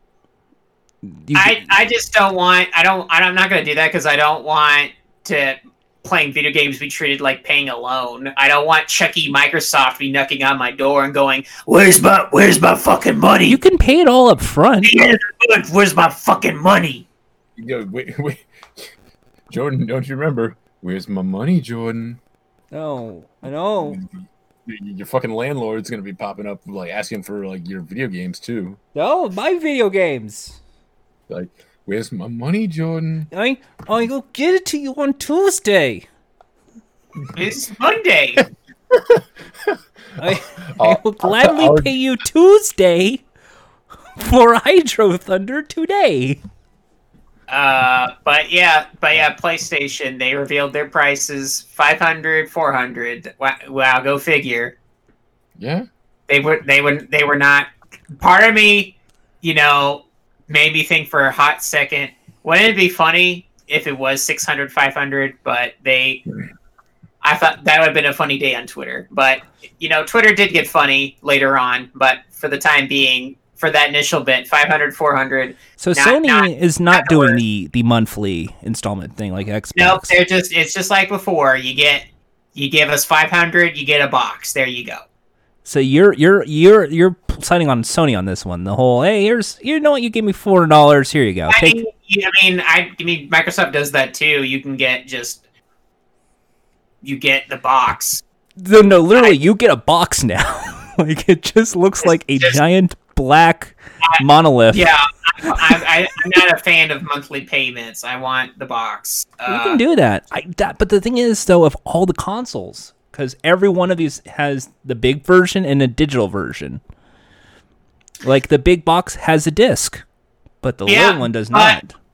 you, I, I just don't want I don't I'm not gonna do that because I don't want to playing video games be treated like paying a loan. I don't want Chucky Microsoft be knocking on my door and going, "Where's my Where's my fucking money? you can pay it all up front. Where's my fucking money?" Yo, wait, wait. Jordan, don't you remember? Where's my money, Jordan? No, I know. Your, your fucking landlord's gonna be popping up, like asking for like your video games too. No, my video games. Like, where's my money, Jordan? I I will get it to you on Tuesday. It's Monday. I, I Uh, I'll- will I'll- gladly I'll- pay you Tuesday for Hydro Thunder today. Uh, but yeah, but yeah, PlayStation, they revealed their prices 500, 400. Wow, wow go figure. Yeah. They were they were they were not part of me, you know, made me think for a hot second, wouldn't it be funny if it was 600, 500, but they I thought that would have been a funny day on Twitter. But you know, Twitter did get funny later on, but for the time being, for that initial bit, 500, 400 So Not- Sony not- is not not doing worth- the the monthly installment thing like Xbox. Nope, they're just it's just like before. You get you give us five hundred, you get a box. There you go. So you're you're you're you're p- signing on Sony on this one. The whole hey, here's you know what you gave me four hundred dollars. Here you go. I Take mean, you- I mean, I, I mean, Microsoft does that too. You can get just you get the box. no, no literally you get a box now. like it just looks like a just- giant black monolith. Yeah, I, I, I, I'm not a fan of monthly payments. I want the box. you Uh, can do that. I that but the thing is though of all the consoles because every one of these has the big version and a digital version. Like the big box has a disc, but the Yeah, little one does but- not.